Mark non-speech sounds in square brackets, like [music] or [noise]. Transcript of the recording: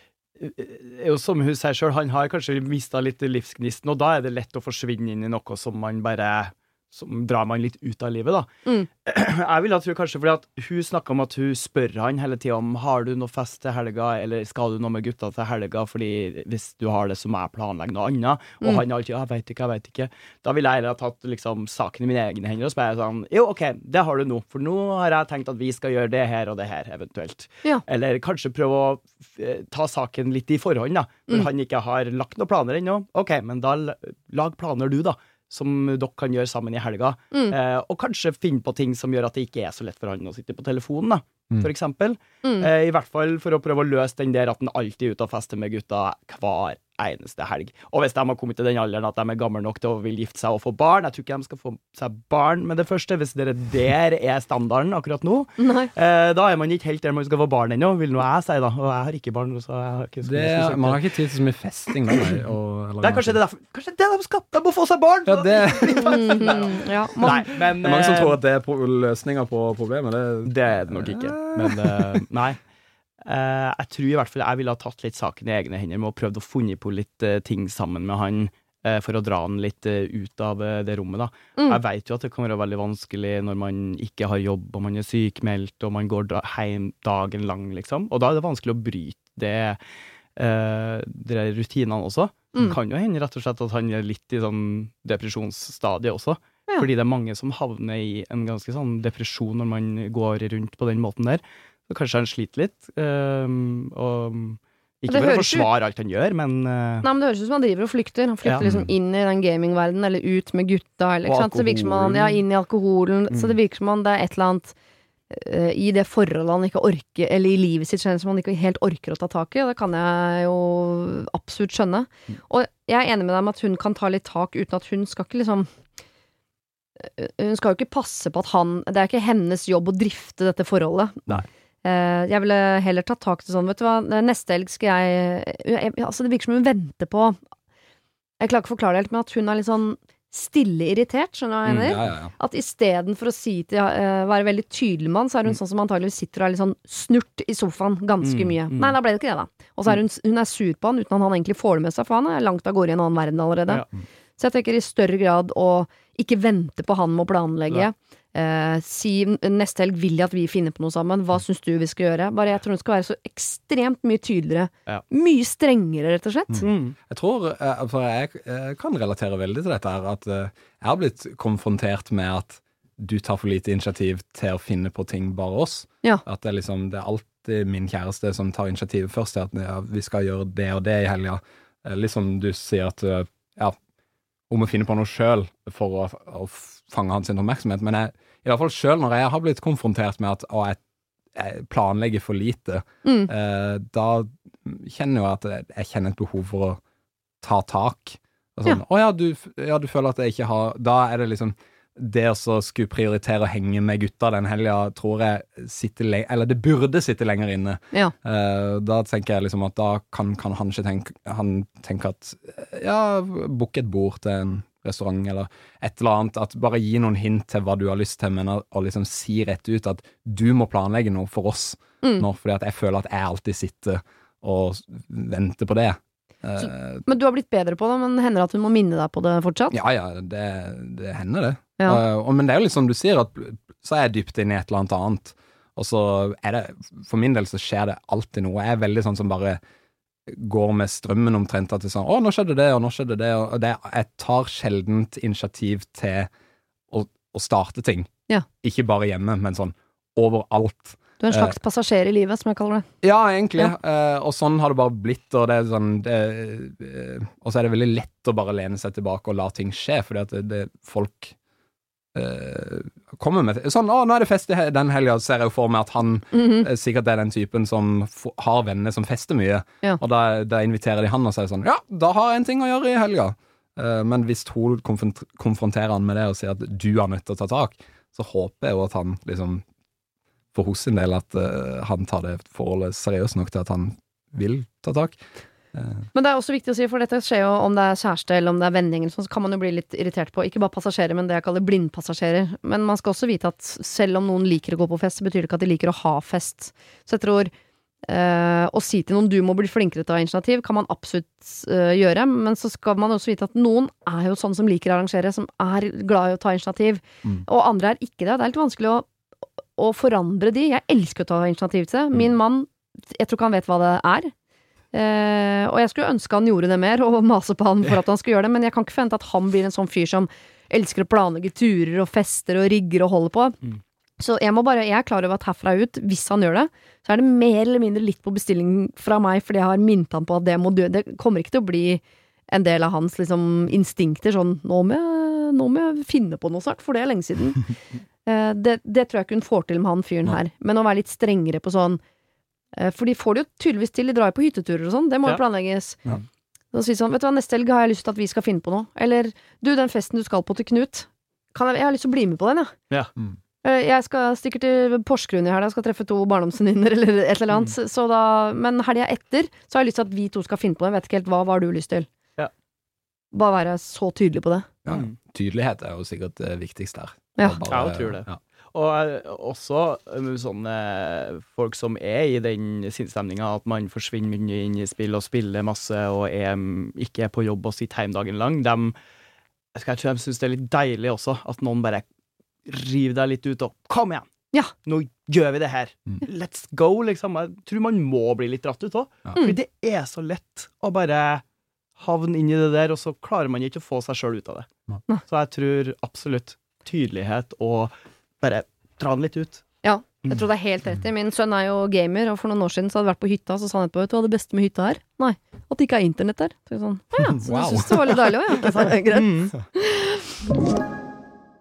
er jo som hun sier sjøl, han har kanskje mista litt livsgnisten, og da er det lett å forsvinne inn i noe som man bare som drar man litt ut av livet, da. Mm. [clears throat] Jeg vil da tro kanskje fordi at hun snakker om at hun spør han hele tida om har du noe fest til helga, eller skal du noe med gutta til helga, fordi hvis du har det, så må jeg planlegge noe annet. Og Mm. han alltid ja, jeg veit ikke, jeg veit ikke. Da ville jeg heller ha tatt liksom saken i mine egne hender og spurt sånn jo, OK, det har du nå, for nå har jeg tenkt at vi skal gjøre det her og det her, eventuelt. Ja. Eller kanskje prøve å eh, ta saken litt i forhånd, da. Når Mm. han ikke har lagt noen planer ennå. OK, men da lag planer du, da. Som dere kan gjøre sammen i helga. Mm. Eh, og kanskje finne på ting som gjør at det ikke er så lett for han å sitte på telefonen, da. Mm. For eksempel. Mm. Eh, I hvert fall for å prøve å løse den der at han alltid er ute og fester med gutta hver eneste helg. Og hvis de har kommet til den alderen at de er gamle nok til å vil gifte seg og få barn Jeg tror ikke de skal få seg barn med det første, hvis dere der er standarden akkurat nå. Nei. Eh, da er man ikke helt der man skal få barn ennå, vil nå jeg si, da. Og jeg har ikke barn. Så jeg har ikke så Det, mye man har ikke tid til så mye festing, da. Nei, og, det er kanskje det, derfor, kanskje det de skal! De må få seg barn! Ja, det, [laughs] Mm, ja, man, Nei, men det er mange som eh, tror at det er løsninga på problemet. Det, Det er det nok ikke. Men eh, nei. Eh, jeg tror i hvert fall jeg ville ha tatt litt saken i egne hender med å prøvd å funne på litt eh, ting sammen med han. eh, For å dra han litt ut av det rommet, da. Mm. Jeg vet jo at det kan være veldig vanskelig når man ikke har jobb, og man er sykmeldt, og man går da, hjem dagen lang, liksom. Og da er det vanskelig å bryte det, uh, de rutinene også. Mm. Det kan jo hende rett og slett at han er litt i sånn depresjonsstadiet også. Ja. Fordi det er mange som havner i en ganske sånn depresjon når man går rundt på den måten der. Så kanskje han sliter litt. ehm, og ikke for å forsvare alt han gjør, men uh, Nei, men Det høres ut som han driver og flykter. Han flykter Ja. liksom inn i den gamingverdenen, eller ut med gutta. Eller, Og sant? Så det virker som han, ja, inn i alkoholen. Så Mm. det virker som han, det er et eller annet uh, i det forholdet han ikke orker, eller i livet sitt som han ikke helt orker å ta tak i, og det kan jeg jo absolutt skjønne. Mm. Og jeg er enig med deg om at hun kan ta litt tak uten at hun skal ikke liksom eh, Hun skal jo ikke passe på at han Det er ikke hennes jobb å drifte dette forholdet. Nei. Eh, jeg ville heller tatt tak til sånn, vet du hva, neste helg skal jeg, jeg Altså, det virker som hun venter på Jeg klarer ikke å forklare det helt, men at hun er litt sånn stille irritert, skjønner du hva jeg Mm, mener? ja, ja, ja. At istedenfor å si til uh, være veldig tydelig med han, så er hun Mm. sånn som antageligvis sitter og er litt sånn snurt i sofaen ganske Mm, mye. mm. Nei, da ble det ikke det, da. Og så er hun, hun er sur på han uten at han egentlig får det med seg, for han er langt av gårde i en annen verden allerede. Ja. Så jeg tenker i større grad å ikke vente på han med å planlegge. Eh, si neste helg vil jeg at vi finner på noe sammen. Hva syns du vi skal gjøre? Bare jeg tror hun skal være så ekstremt mye tydeligere. Ja. Mye strengere, rett og slett. mm. Jeg tror, eh, for jeg, jeg kan relatere veldig til dette her, at eh, jeg har blitt konfrontert med at du tar for lite initiativ til å finne på ting bare oss. Ja. At det er liksom, det er alltid min kjæreste som tar initiativ først til at ja, vi skal gjøre det og det i helga. Eh, Liksom du sier at eh, ja, om å finne på noe sjøl for å, å fange hans oppmerksomhet, men jeg, i hvert fall sjøl når jeg har blitt konfrontert med at å, jeg, jeg planlegger for lite, Mm. eh, da kjenner jeg at jeg, jeg kjenner et behov for å ta tak. Og sånn, Å ja du, ja, du føler at jeg ikke har Da er det liksom det å skulle prioritere å henge med gutta den helga, tror jeg sitter le Eller det burde sitte lenger inne. Ja. Uh, da tenker jeg liksom at da kan, kan han ikke tenke Han tenke at eh, ja, book et bord til en restaurant eller et eller annet. At bare gi noen hint til hva du har lyst til, men å liksom si rett ut at du må planlegge noe for oss Mm. nå, fordi at jeg føler at jeg alltid sitter og venter på det. Eh, Men du har blitt bedre på det, men hender det at hun må minne deg på det fortsatt? ja ja, det, det hender det. Ja. Uh, men det er jo litt som du sier, at så er jeg dypt inne i et eller annet annet. Og så er det For min del så skjer det alltid noe. Jeg er veldig sånn som bare går med strømmen omtrent. At det er sånn Å, nå skjedde det, og nå skjedde det. Og det, jeg tar sjeldent initiativ til å, å starte ting. Ja. Ikke bare hjemme, men sånn overalt. Du er en slags passasjer i livet, som jeg kaller det. Ja, egentlig. Ja. Uh, og sånn har det bare blitt. Og det er sånn det, uh, Og så er det veldig lett å bare lene seg tilbake og la ting skje, fordi at det, det folk uh, kommer med Sånn 'Å, nå er det fest i den helga', så ser jeg jo for meg at han Mhm. eh, sikkert er den typen som har venner som fester mye. Ja. Og da, da inviterer de han og sier sånn 'Ja, da har jeg en ting å gjøre i helga'. Eh, men hvis hun konfronterer han med det og sier at du er nødt til å ta tak, så håper jeg jo at han liksom for hos sin del at uh, han tar det forholdet seriøst nok til at han vil ta tak. Eh, Men det er også viktig å si, for dette skjer jo om det er kjæreste eller om det er vennegjeng, så kan man jo bli litt irritert på ikke bare passasjerer, men det jeg kaller blindpassasjerer. Men man skal også vite at selv om noen liker å gå på fest, så betyr det ikke at de liker å ha fest. Så jeg tror eh, å si til noen du må bli flinkere til å ha initiativ, kan man absolutt eh, gjøre, men så skal man også vite at noen er jo sånn som liker å arrangere, som er glad i å ta initiativ, Mm. og andre er ikke det. Det er litt vanskelig å, å forandre de. Jeg elsker å ta initiativ til det. Min mann, jeg tror ikke han vet hva det er. Eh, og jeg skulle ønske han gjorde det mer, og [laughs] mase på han for at han skulle gjøre det, men jeg kan ikke forvente at han blir en sånn fyr som elsker å planlegge turer og fester og rigger og holder på. Mm. Så jeg må bare, jeg er klar over at herfra ut, hvis han gjør det, så er det mer eller mindre litt på bestilling fra meg, fordi jeg har minnet han på at det må dø. Det kommer ikke til å bli en del av hans liksom, instinkter, sånn nå må, jeg, nå må jeg finne på noe snart, for det er lenge siden. [laughs] Eh, det, det tror jeg ikke hun får til med han fyren her, men å være litt strengere på sånn eh, For de får det jo tydeligvis til, de drar jo på hytteturer og sånn, det må jo Ja. planlegges. Ja. Så sier sånn, vet du hva, neste helg har jeg lyst til at vi skal finne på noe. Eller du, den festen du skal på til Knut, kan jeg, jeg har lyst til å bli med på den, jeg. Ja. Mm. Eh, Jeg skal stikker til Porsgrunn i helga, skal treffe to barndomsvenninner [laughs] eller et eller annet. Mm. Så da, men helga etter så har jeg lyst til at vi to skal finne på det. Jeg vet ikke helt hva, hva har du lyst til? Ja. Bare være så tydelig på det. ja. Mm. Tydelighet er jo sikkert det viktigste her. Ja. bare, jeg tror det. Ja. Og eh, også eh, sånne folk som er i den sinnsstemninga at man forsvinner mye inn i spill og spiller masse og er, mm, ikke er på jobb og sitter hjemme dagen lang, de, jeg tror de syns det er litt deilig også, at noen bare river deg litt ut og Kom igjen! Ja. Nå gjør vi det her. Mm. Let's go, liksom. Jeg tror man må bli litt dratt ut òg. Ja. For det er så lett å bare havne inn i det der, og så klarer man ikke å få seg sjøl ut av det. Nei. Så jeg tror absolutt tydelighet og bare dra den litt ut. Ja, jeg tror det er helt rett i. Min sønn er jo gamer, og for noen år siden så hadde jeg vært på hytta, så sa han etterpå vet du hva det beste med hytta er? Nei, at det ikke er internett der. Så sånn, å ja, så Wow. du syns det var litt deilig òg, ja. [laughs] Jeg sa, Greit. Mm. [laughs]